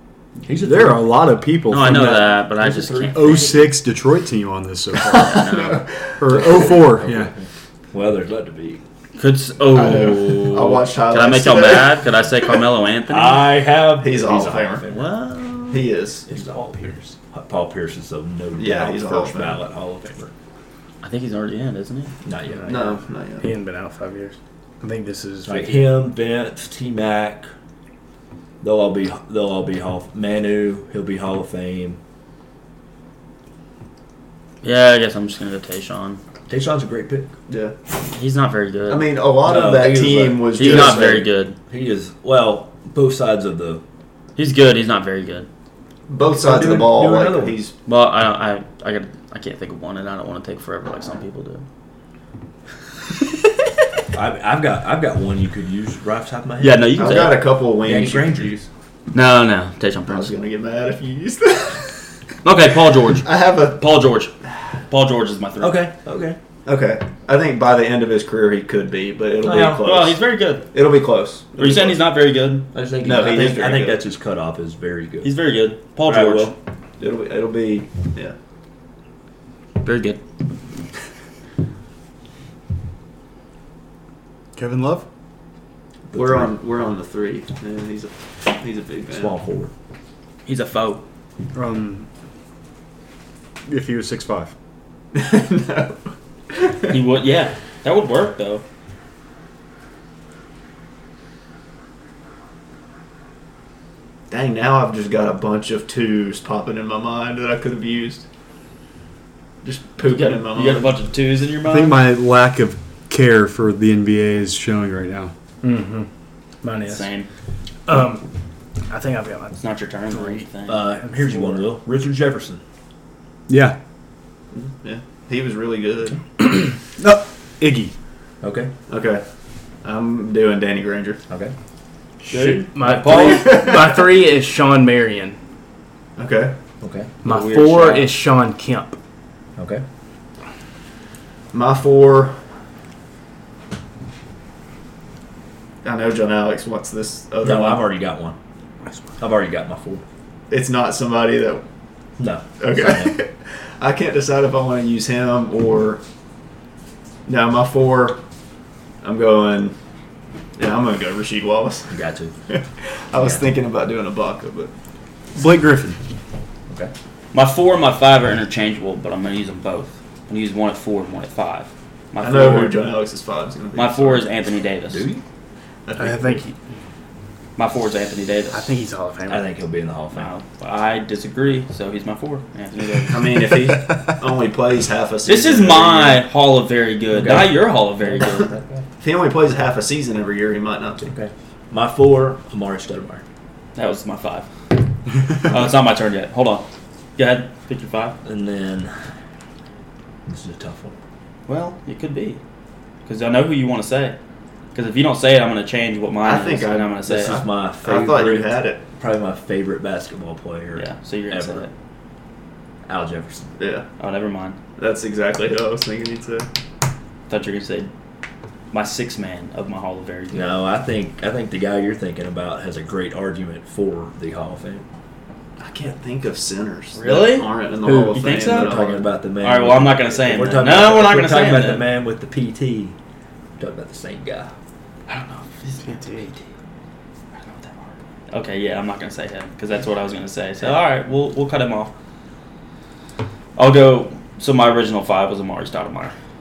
he's a There are a lot of people. No, I from know that, but I just three. can't. 06 Detroit team on this so far. or 04, yeah. well, there's let to be. Could s- oh, I know. I watched Could I highlights make y'all today. mad? Could I say Carmelo Anthony? have He's a Hall of Famer. Well, He is. He's Paul Pierce. Paul Pierce is of no Yeah, doubt he's a Hall of first Famer. ballot Hall of Famer. I think he's already in, isn't he? Not yet. No, not yet. He hadn't been out five years. I think this is Like him, Vince, T Mac. They'll all be they'll all be Hall Manu. He'll be Hall of Fame. Yeah, I guess I'm just gonna go Tayshawn. Tayshawn's a great pick. Yeah. He's not very good. I mean, a lot No, of that he was team like- was he's just not very good. He is well, both sides of the He's good. He's not very good. both sides of the Do- ball. do like, another one. he's Well, I don't, I I got I can't think of one, and I don't want to take forever like some people do. I've, I've got I've got one you could use right off the top of my head. Yeah, no, you can I've say got it. a couple of Danny wings. you Granger. could use. no, no, Tayshawn I was Prince. gonna get mad if you used that. Okay, Paul George. I have a Paul George. Paul George is my three. Okay. Okay. okay. I think by the end of his career he could be, but it'll Oh, yeah. be close. Well, he's very good. it'll be close. Are you saying he's not very good? I just think No, I he think, is very I think good. that's his cutoff is very good. He's very good. Paul All right, George. Will. It'll be, it'll be yeah. Very good. Kevin Love. We're on we're on the three, and he's a he's a big man. small forward. He's a foe. Um, if he was six five, no. He would. Yeah, that would work though. Dang, now I've just got a bunch of twos popping in my mind that I could have used. Just You pooping got, in my you mind. got a bunch of twos in your I think mind. my lack of care for the NBA is showing right now. Mm-hmm. Mine is. Same. Um, I think I've got mine. It's not your turn. Three. Thing. Uh, here's your one, Will. Richard Jefferson. Yeah. yeah, he was really good. No, Iggy. Okay. Okay, I'm doing Danny Granger. Okay. Shoot. My Paul. three, my three is Sean Marion. Okay, Okay. My Weird four shot. is Sean Kemp. Okay. my four. I know John Alex wants this other No, one. I've already got one. I've already got my four. It's not somebody that. No. Sorry. Okay, I can't decide if I want to use him or. No, my four. I'm going. Yeah, I'm going to go Rasheed Wallace. You got to. I was thinking about doing a Baca, but Blake Griffin. Okay. My four and my five are interchangeable, but I'm gonna use them both. I'm gonna use one at four and one at five. My I know four, who John Alex's five is going to be. My four is Anthony Davis. Do you? I think he, My four is Anthony Davis. I think he's Hall of Famer. I think he'll be in the Hall of Fame. No, I disagree. So he's my four, Anthony Davis. I mean, if he only plays half a season. This is every my year- Hall of Very Good, Okay. not your Hall of Very Good. Okay. If he only plays half a season every year, he might not be. Okay. My four, Amari Stoudemire. that was my five. Oh, Uh, it's not my turn yet. Hold on. Go ahead. Pick your five. And then this is a tough one. Well, it could be. Because I know who you want to say. Because if you don't say it, I'm going to change what mine I is, think I- and I'm going to say This it. is my favorite. I thought you had it. Probably my favorite basketball player. Yeah, so you're going to say ever. it. Al Jefferson. Yeah, Oh, never mind. that's exactly who I was thinking you'd say. thought you were going to say my sixth man of my Hall of Very Good. No, I think I think the guy you're thinking about has a great argument for the Hall of Fame. I can't think of centers. Really? That aren't in the Who? Hall of You Fame. think so? that We're are- talking about the man. All right, well, I'm not going to say it. We're then. talking no, about, we're not we're going to say talking it. about then. the man with the PT. We're talking about the same guy. I don't know if it's BT. I don't know what that word. Okay, yeah, I'm not gonna say him because that's what I was gonna say. So all right, we'll we'll cut him off. I'll go. So my original five was Amari Stoudemire.